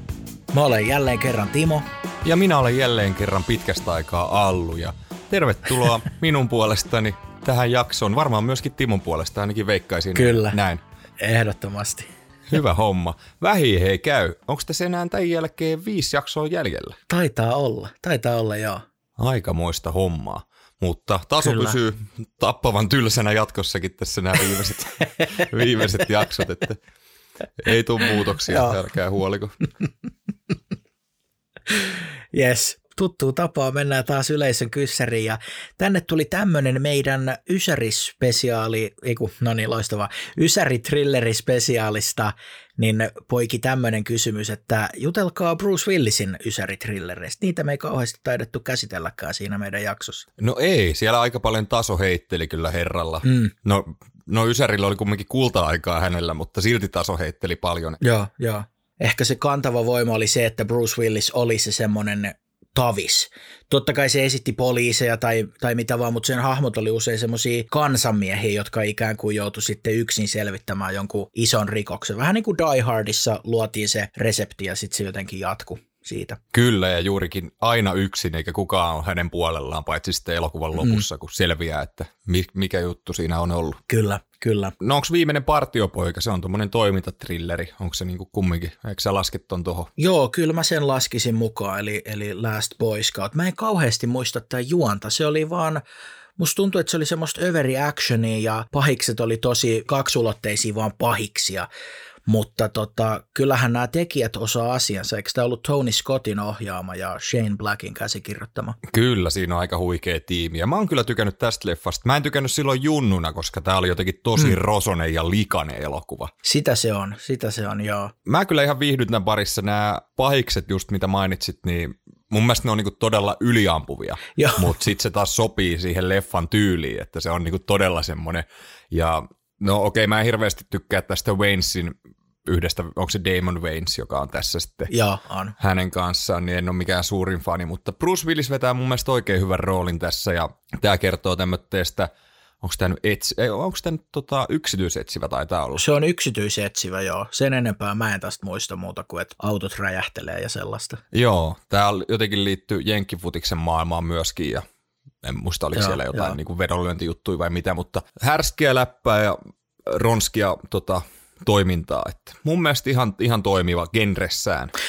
Mä olen jälleen kerran Timo. Ja minä olen jälleen kerran pitkästä aikaa Allu ja tervetuloa minun puolestani tähän jaksoon. Varmaan myöskin Timon puolesta ainakin veikkaisin Kyllä. näin. Ehdottomasti. Hyvä homma. Vähi hei käy. Onko tässä enää tämän jälkeen viisi jaksoa jäljellä? Taitaa olla. Taitaa olla, joo. Aikamoista hommaa. Mutta taso Kyllä. pysyy tappavan tylsänä jatkossakin tässä nämä viimeiset, viimeiset jaksot, että ei tule muutoksia, älkää huoliko. Yes, tuttuu tapaa mennään taas yleisön kyssäriin ja tänne tuli tämmönen meidän Ysäri-spesiaali, no niin loistavaa, Ysäri-trilleri-spesiaalista, niin poiki tämmönen kysymys, että jutelkaa Bruce Willisin Ysäri-trillereistä. Niitä me ei kauheasti taidettu käsitelläkään siinä meidän jaksossa. No ei, siellä aika paljon taso heitteli kyllä herralla. Mm, No, no Ysärillä oli kumminkin kulta-aikaa hänellä, mutta silti taso heitteli paljon. joo, joo. Ehkä se kantava voima oli se, että Bruce Willis oli se semmoinen tavis. Totta kai se esitti poliiseja tai, tai mitä vaan, mutta sen hahmot oli usein semmoisia kansanmiehiä, jotka ikään kuin joutui sitten yksin selvittämään jonkun ison rikoksen. Vähän niin kuin Die Hardissa luotiin se resepti ja sitten se jotenkin jatku siitä. Kyllä, ja juurikin aina yksin, eikä kukaan ole hänen puolellaan, paitsi sitten elokuvan lopussa, mm. kun selviää, että mi- mikä juttu siinä on ollut. Kyllä, kyllä. No onko viimeinen partiopoika, se on tuommoinen toimintatrilleri, onko se niinku kumminkin, eikö sä lasket ton tuohon? Joo, kyllä mä sen laskisin mukaan, eli, eli Last Boy Scout. Mä en kauheasti muista tätä juonta, se oli vaan, musta tuntuu, että se oli semmoista overreactionia ja pahikset oli tosi kaksulotteisia vaan pahiksia. Mutta tota, kyllähän nämä tekijät osaa asiansa, eikö tämä ollut Tony Scottin ohjaama ja Shane Blackin käsikirjoittama? Kyllä, siinä on aika huikea tiimi. Ja mä oon kyllä tykännyt tästä leffasta. Mä en tykännyt silloin junnuna, koska tää oli jotenkin tosi mm. rosonen ja likainen elokuva. Sitä se on, sitä se on, joo. Mä kyllä ihan viihdyt tämän parissa. Nämä pahikset, just mitä mainitsit, niin mun mielestä ne on niinku todella yliampuvia. Mutta sitten se taas sopii siihen leffan tyyliin, että se on niinku todella semmoinen. Ja no okei, mä en hirveästi tykkää tästä Waynesin yhdestä, onko se Damon Waynes, joka on tässä sitten Joo, on. hänen kanssaan, niin en ole mikään suurin fani, mutta Bruce Willis vetää mun mielestä oikein hyvän roolin tässä ja tämä kertoo tämmöistä, onko tämä nyt, etsi, ei, onko tämä nyt tota, yksityisetsivä taitaa olla? Se on yksityisetsivä, joo. Sen enempää mä en tästä muista muuta kuin, että autot räjähtelee ja sellaista. Joo, tämä jotenkin liittyy Jenkkifutiksen maailmaan myöskin ja en muista oliko Joo, siellä jotain joo. niin kuin vedonlyöntijuttuja vai mitä, mutta härskiä läppää ja ronskia tota, toimintaa. Että mun mielestä ihan, ihan toimiva genressään.